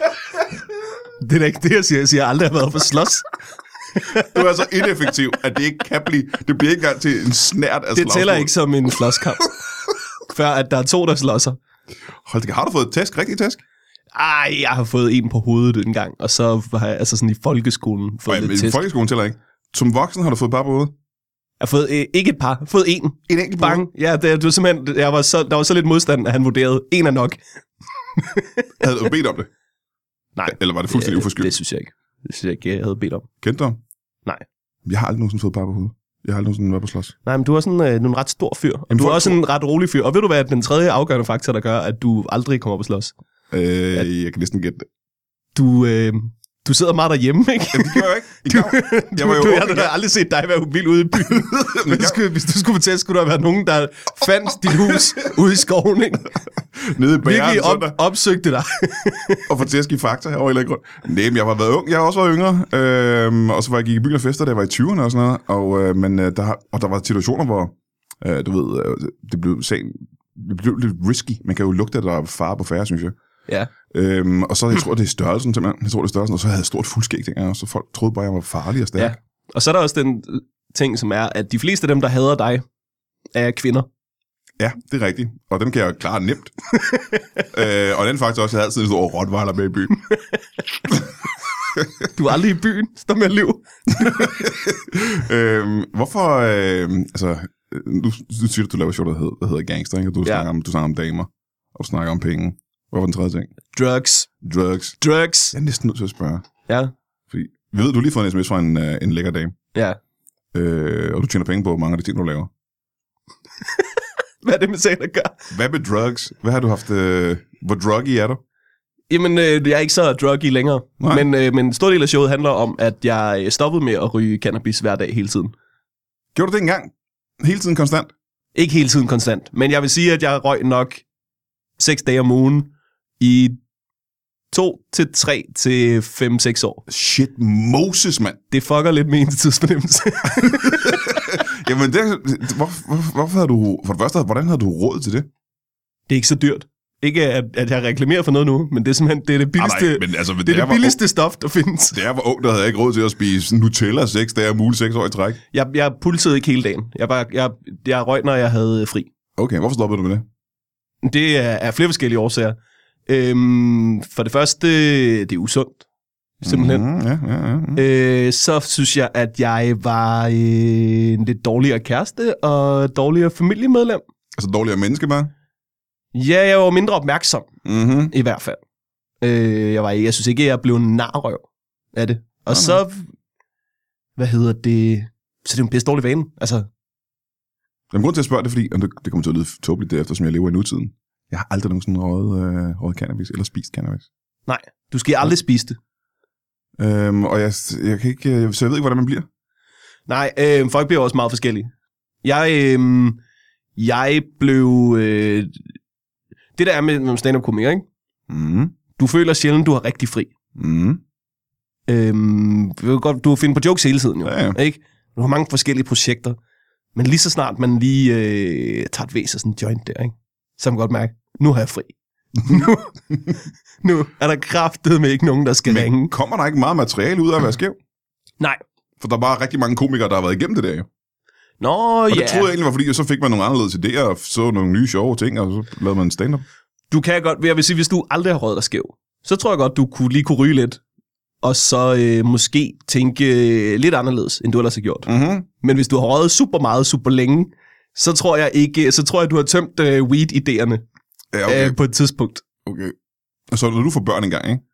det er da ikke det, jeg siger. Jeg siger, jeg aldrig har været på slås. Du er så ineffektiv, at det ikke kan blive... Det bliver ikke engang til en snært af Det slagsmål. tæller ikke som en slåskamp. før at der er to, der slår sig. Hold da, har du fået tæsk, rigtig tæsk? Ej, jeg har fået en på hovedet en gang, og så har jeg altså sådan i folkeskolen Og fået i lidt tæsk. folkeskolen tæller ikke. Som voksen har du fået bare både. Jeg har fået, øh, ikke et par, jeg har fået en. En enkelt Bang. Ja, det, det var simpelthen, jeg var så, der var så lidt modstand, at han vurderede, en er nok. Havde du bedt om det? Nej. Eller var det fuldstændig Øh, uforskyldt? Det synes jeg ikke. Det synes jeg ikke, jeg havde bedt om. Kendte du ham? Nej. Jeg har aldrig nogensinde fået bare på hovedet. Jeg har aldrig nogensinde været på slås. Nej, men du er sådan øh, du er en ret stor fyr. Og Jamen, du er folk også en ret rolig fyr. Og ved du hvad, den tredje afgørende faktor, der gør, at du aldrig kommer op og slås? Øh, jeg kan næsten gætte det. Du, øh, du sidder meget derhjemme, ikke? Jamen, det gjorde jeg ikke. I gang. Jeg var jo du, ung jeg har da aldrig set dig være vild ude i byen. Jamen, Men i gang. skulle, hvis du skulle fortælle, skulle der være nogen, der fandt dit hus ude i skoven, ikke? Nede i bæren, Virkelig op, op. opsøgte dig. og få tæsk i fakta her over en eller anden grund. Nej, men jeg har været ung. Jeg har også været yngre. Øhm, og så var jeg gik i byen og fester, da jeg var i 20'erne og sådan noget. Og, øh, men, øh, der, og der var situationer, hvor øh, du ved, øh, det blev sagen, det blev lidt risky. Man kan jo lugte, at der er fare på færre, synes jeg. Ja. Øhm, og så, jeg tror, det er størrelsen simpelthen. Jeg tror, det er størrelsen, og så havde jeg stort fuldskæg dengang, og så folk troede bare, jeg var farlig og stærk. ja. Og så er der også den øh, ting, som er, at de fleste af dem, der hader dig, er kvinder. Ja, det er rigtigt. Og dem kan jeg jo klare nemt. øh, og den faktisk også, jeg havde altid en stor rottweiler med i byen. Du er aldrig i byen. Stå med liv. øhm, hvorfor, øh, altså, øh, nu, nu siger du, du laver et show, der hedder, der hedder Gangster, ikke? Og du, ja. snakker om, du snakker om damer, og du snakker om penge. Hvad var den tredje ting? Drugs. Drugs. Drugs. Jeg er næsten nødt til at spørge. Ja. Fordi, vi ved, du har lige fået en sms fra en, øh, en lækker dame, Ja. øh, og du tjener penge på mange af de ting, du laver. Hvad er det med sagen at gøre? Hvad med drugs? Hvad har du haft, øh, hvor druggy er du? Jamen, øh, jeg er ikke så druggy længere. Nej. Men, øh, men en stor del af showet handler om, at jeg øh, stoppede med at ryge cannabis hver dag hele tiden. Gjorde du det engang? Hele tiden konstant? Ikke hele tiden konstant, men jeg vil sige, at jeg røg nok 6 dage om ugen i 2 til 3 til 5-6 år. Shit, Moses, mand. Det fucker lidt med ens tidsfornemmelse. Jamen, det, hvor, hvor, hvorfor havde du... For det første, hvordan havde du råd til det? det er ikke så dyrt. Ikke at, at jeg reklamerer for noget nu, men det er simpelthen det, er det billigste, nej, men altså, det, er jeg det billigste stof, der findes. Var, da jeg var ung, der havde jeg ikke råd til at spise Nutella seks dage om ugen, seks år i træk. Jeg, jeg pulsede ikke hele dagen. Jeg, var, jeg, jeg røg, når jeg havde fri. Okay, hvorfor stoppede du med det? Det er af flere forskellige årsager. Øhm, for det første, det er usundt, simpelthen. Mm-hmm. Mm, ja, ja, ja. Mm. Øh, så synes jeg, at jeg var øh, en lidt dårligere kæreste og dårligere familiemedlem. Altså dårligere menneske bare? Ja, jeg var mindre opmærksom, Mm-hmm. i hvert fald. Øh, jeg, var, jeg synes ikke, jeg blev en narrøv af det. Og Nej, så, hvad hedder det, så det er jo en pisse dårlig vane. Altså, Jamen, grund til at spørge det, er fordi og det, det kommer til at lyde tåbeligt derefter, som jeg lever i nutiden. Jeg har aldrig nogensinde røget, øh, røget cannabis eller spist cannabis. du skal aldrig spise det. Øhm, og jeg, jeg kan ikke, øh, så jeg ved ikke, hvordan man bliver. Nej, øh, folk bliver også meget forskellige. Jeg, øh, jeg blev... Øh, det der er med nogle stand up komikere ikke? Mm. Du føler sjældent, du har rigtig fri. Mm. Øhm, du kan godt- du finder på jokes hele tiden, jo. Ja, ja. Ikke? Du har mange forskellige projekter. Men lige så snart man lige øh, tager et væs og sådan en joint der, ikke? så kan man godt mærke, nu har jeg fri. nu, nu er der kraftet med ikke nogen, der skal Men ringe. kommer der ikke meget materiale ud af at være skæv? Nej. For der er bare rigtig mange komikere, der har været igennem det der jo. Nå, Og ja. det troede jeg egentlig var, fordi så fik man nogle anderledes idéer, og så nogle nye sjove ting, og så lavede man en stand-up. Du kan godt, jeg vil sige, hvis du aldrig har røget dig skæv, så tror jeg godt, du kunne lige kunne ryge lidt. Og så øh, måske tænke øh, lidt anderledes, end du ellers har gjort. Mm-hmm. Men hvis du har røget super meget, super længe, så tror jeg ikke, så tror jeg, du har tømt øh, weed-idéerne Ja, okay. okay, øh, på et tidspunkt. okay. Og så når du får børn engang, ikke?